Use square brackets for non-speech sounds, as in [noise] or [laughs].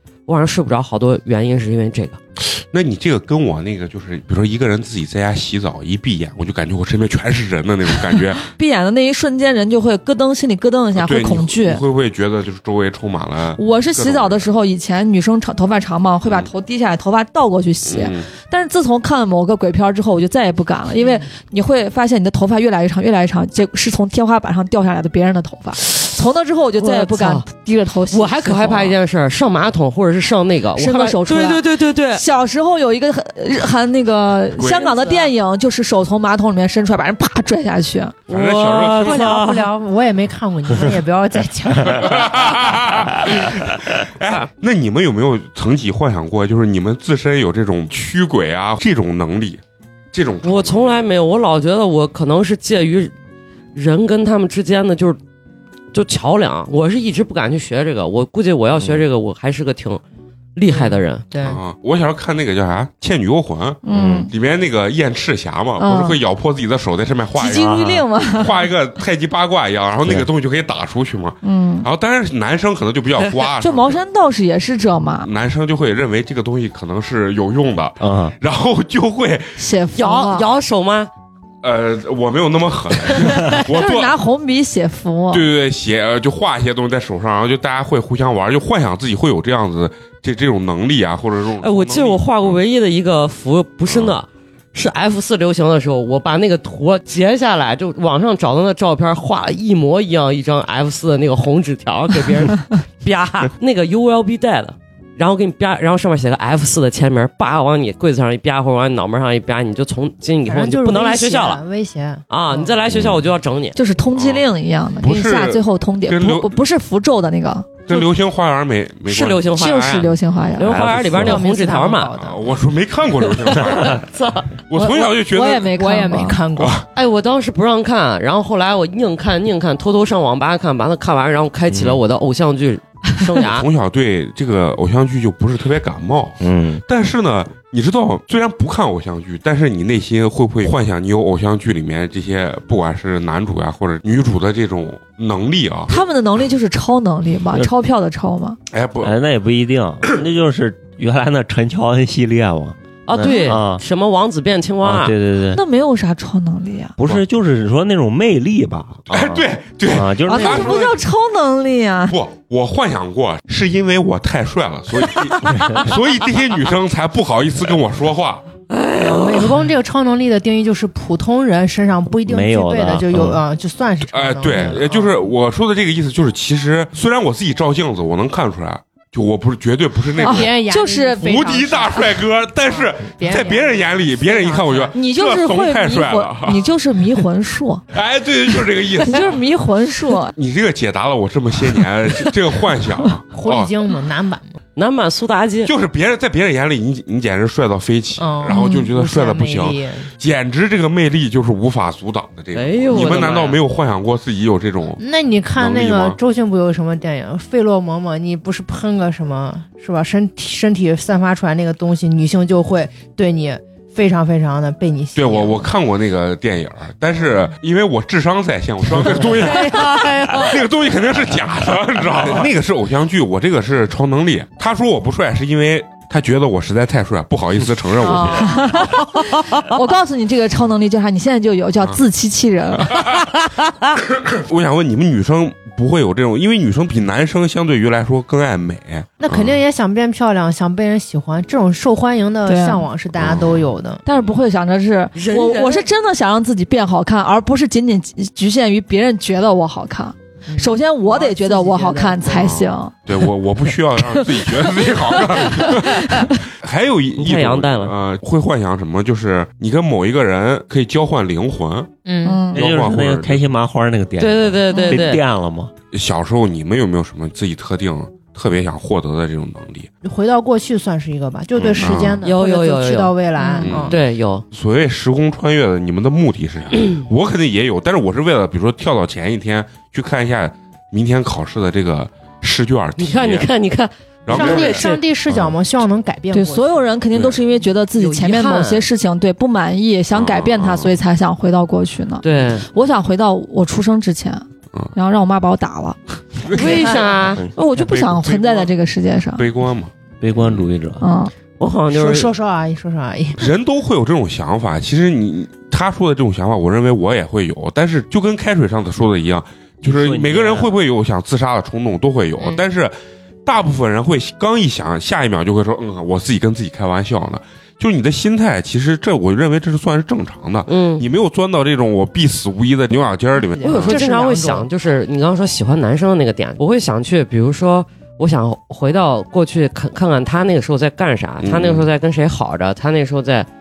我晚上睡不着，好多原因是因为这个。那你这个跟我那个就是，比如说一个人自己在家洗澡，一闭眼我就感觉我身边全是人的那种感 [laughs] 觉，闭眼的那一瞬间，人就会咯噔，心里咯噔一下，对会恐惧你。会不会觉得就是周围充满了？我是洗澡的时候，以前女生长头发长嘛，会把嗯头低下来，头发倒过去洗。嗯但是自从看了某个鬼片儿之后，我就再也不敢了，因为你会发现你的头发越来越长，越来越长，这是从天花板上掉下来的别人的头发。从那之后，我就再也不敢我低着头洗。我还可害怕一件事儿，上马桶或者是上那个，我伸个害怕手出对来对对对对，小时候有一个很很那个鬼香港的电影，就是手从马桶里面伸出来，把人啪拽下去。反正小时候不聊不聊，我也没看过，你们也不要再 [laughs] 讲。 [laughs] 哎，那你们有没有曾几幻想过，就是你们自身有这种驱鬼啊这种能力，这种我从来没有，我老觉得我可能是介于人跟他们之间的，就是就桥梁。我是一直不敢去学这个，我估计我要学这个，我还是个挺厉害的人。对，啊，我小时候看那个叫啥《倩女幽魂》，嗯，里面那个燕赤霞嘛，嗯不是会咬破自己的手，在上面画急一个惊律令嘛。 [laughs] 画一个太极八卦一样，然后那个对东西就可以打出去 [laughs] 嘛。嗯，然后当然是男生可能就比较 [laughs] 瓜，就茅山道士也是这嘛，男生就会认为这个东西可能是有用的，啊，然后就会写符啊摇，摇手吗？呃，我没有那么 [laughs] 狠，我就是做拿红笔写哦符。哦对对对，写呃就画一些东西在手上，然后就大家会互相玩，就幻想自己会有这样子这这种能嗯力啊，或者这种。哎，我记得我画过文，唯一的一个符，不是那，是 F 四流行的时候，我把那个图截下来，就网上找到那照片，画了一模一样一张 F 四的那个红纸条给 [laughs] 别人啪，那个 You will be dead，然后给你啪，然后上面写个 F 四的签名，叭往你柜子上一啪，或者往你脑门上一啪，你就从今以反后正你就是不能来威胁学校了。威胁啊！嗯你再来学校，我就要整你。就是通缉令一样的，不给是你下最后通牒，跟不流不不是符咒的那个，跟流星花园没没关系是流星花园就啊，是流星花流园。星花园里边那个红纸条嘛。啊！我说没看过流星花园， [laughs] 操！啊我从小就觉我也得啊没看过，我也没看过，哎，我当时不让看，然后后来我硬看硬看，偷偷上网吧看，把它看完，然后开启了嗯我的偶像剧生 [laughs] 涯。从小对这个偶像剧就不是特别感冒。嗯，但是呢，你知道，虽然不看偶像剧，但是你内心会不会幻想你有偶像剧里面这些，不管是男主呀、或者女主的这种能力啊？他们的能力就是超能力嘛，呃嗯钞票的钞嘛。哎，不，哎，那也不一定，那就是原来那陈乔恩系列嘛，啊，对啊，什么王子变青蛙啊，啊对，对对，那没有啥超能力啊，不是，就是说那种魅力吧，啊哎，对对，啊，就是啊，那那种不叫超能力啊。 [laughs] 不，我幻想过，是因为我太帅了，所以所以这些女生才不好意思跟我说话。美工这个超能力的定义就是普通人身上不一定没具有备的就有嗯啊，就算是超哎、能力了。对，呃就啊是我说的这个意思，就是其实虽然我自己照镜子，我能看出来，就我不是绝对不哦是那种啊 [laughs] 哦别人眼里就是非常无敌大帅哥，但是在别人眼里，别人一看我就你就是这会怂太迷帅魂，了你就是迷魂术， [laughs] 哎，对，就是这个意你思。 [laughs] 就是迷魂术。你这个解答了我这么些年这这个幻想，狐狸哦精嘛，男版嘛，男版苏妲己。就是别人在别人眼里，你你简直帅到飞起，嗯然后就觉得帅的不行无，限魅力简直这个魅力就是无法阻挡的这个。哎呦，你我的们妈呀难道没有幻想过自己有这种？那你看那能力个吗周迅不有什么电影《费洛蒙》嘛？你不是喷个什么是吧？身体身体散发出来那个东西，女性就会对你非常非常的被你吸对引。哎我我看过那个电影，但是因为我智商在线，我知 [laughs] 道那个东西，哎 [laughs] 那个东西肯定是假的，你知道吗？那个是偶像剧，我这个是超能力。他说我不帅，是因为他觉得我实在太帅，不好意思承认我。哦啊，我告诉你，这个超能力叫啥？你现在就有，叫自欺欺人。 [laughs] 我想问你们女生不会有这种，因为女生比男生相对于来说更爱美。那肯嗯定也想变漂亮，想被人喜欢，这种受欢迎的对啊向往是大家都有的。但是不会想着是人我，人我是真的想让自己变好看，而不是仅仅局局限于别人觉得我好看。首先我得觉得我好看才行。对我，我不需要让自己觉得自己好看。 [laughs] 还有一一太阳蛋了啊、呃会幻想什么？就是你跟某一个人可以交换灵魂。嗯，嗯那，就是那个开心麻花那个点，对对对对被对，电了吗？小时候你们有没有什么自己特定特别想获得的这种能力？嗯回到过去算是一个吧，就对时间的，嗯有有有或有者就去到未来，嗯嗯，对有所谓时空穿越的，你们的目的 [clears throat] 是啥？我肯定也有，但是我是为了比如说跳到前一天去看一下明天考试的这个试卷题。你看你看你看，然后嗯上跟帝上帝视角嘛，希望能改变对，过去所有人肯定都是因为觉得自己前面某些事情对不满意，想改变它，嗯所以才想回到过去呢。 [laughs] 对，我想回到我出生之前嗯，然后让我妈把我打了，为啥？那我就不想存在在这个世界上。悲观嘛，嗯悲观主义者，嗯，我好像就说是说说阿姨，说说啊阿姨，人都会有这种想法。其实你他说的这种想法，我认为我也会有，但是就跟开水上次说的一样，就是每个人会不会有想自杀的冲动，都会有，嗯但是大部分人会刚一想，下一秒就会说，嗯，我自己跟自己开玩笑呢。就是你的心态，其实这我认为这是算是正常的。嗯，你没有钻到这种我必死无疑的牛角尖儿里面。我嗯有时候这是经常会两种想，就是你刚刚说喜欢男生的那个点，我会想去，比如说。我想回到过去看看看他那个时候在干啥，嗯他那个时候在跟谁好着，他那个时候在